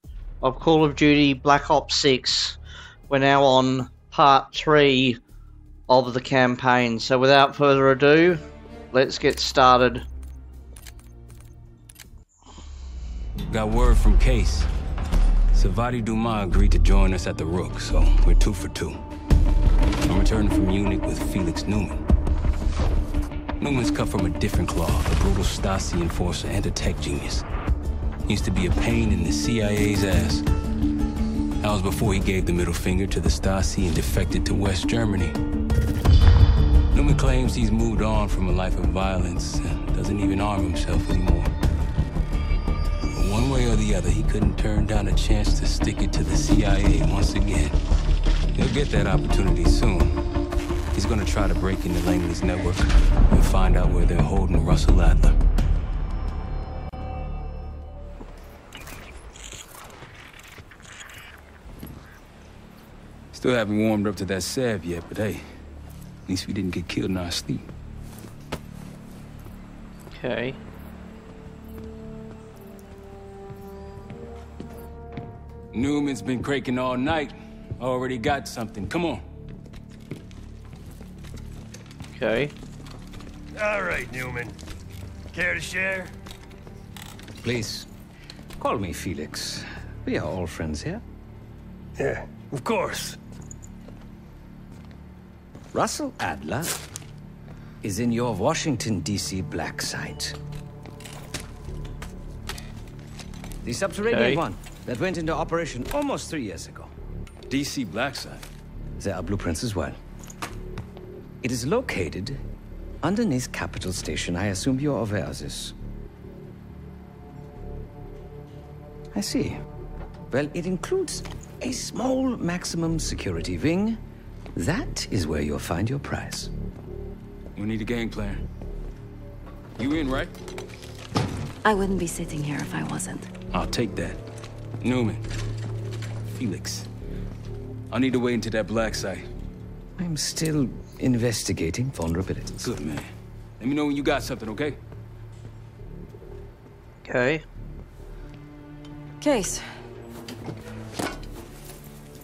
of Call of Duty Black Ops 6. We're now on part 3 of the campaign. So without further ado, let's get started. Got word from Case. Sevati Dumas agreed to join us at the Rook, so we're two for two. I'm returning from Munich with Felix Neumann. Neumann's cut from a different cloth, a brutal Stasi enforcer and a tech genius. He used to be a pain in the CIA's ass. That was before he gave the middle finger to the Stasi and defected to West Germany. Neumann claims he's moved on from a life of violence and doesn't even arm himself anymore. But one way or the other, he couldn't turn down a chance to stick it to the CIA once again. He'll get that opportunity soon. He's gonna try to break into Langley's network and find out where they're holding Russell Adler. Still haven't warmed up to that salve yet, but hey, at least we didn't get killed in our sleep. Okay. Neumann's been cranking all night. Already got something. Come on. Okay. All right, Neumann. Care to share? Please, call me Felix. We are all friends here. Yeah, of course. Russell Adler is in your Washington, D.C. black site. The subterranean Okay. one that went into operation almost three years ago. DC black site? There are blueprints as well. It is located underneath Capital Station. I assume you're aware of this. I see. Well, it includes a small maximum security wing. That is where you'll find your prize. We need a game plan. You in, right? I wouldn't be sitting here if I wasn't. I'll take that. Neumann. Felix. I need to wait into that black site. I'm still investigating vulnerabilities. Good, man. Let me know when you got something, okay? Okay. Case.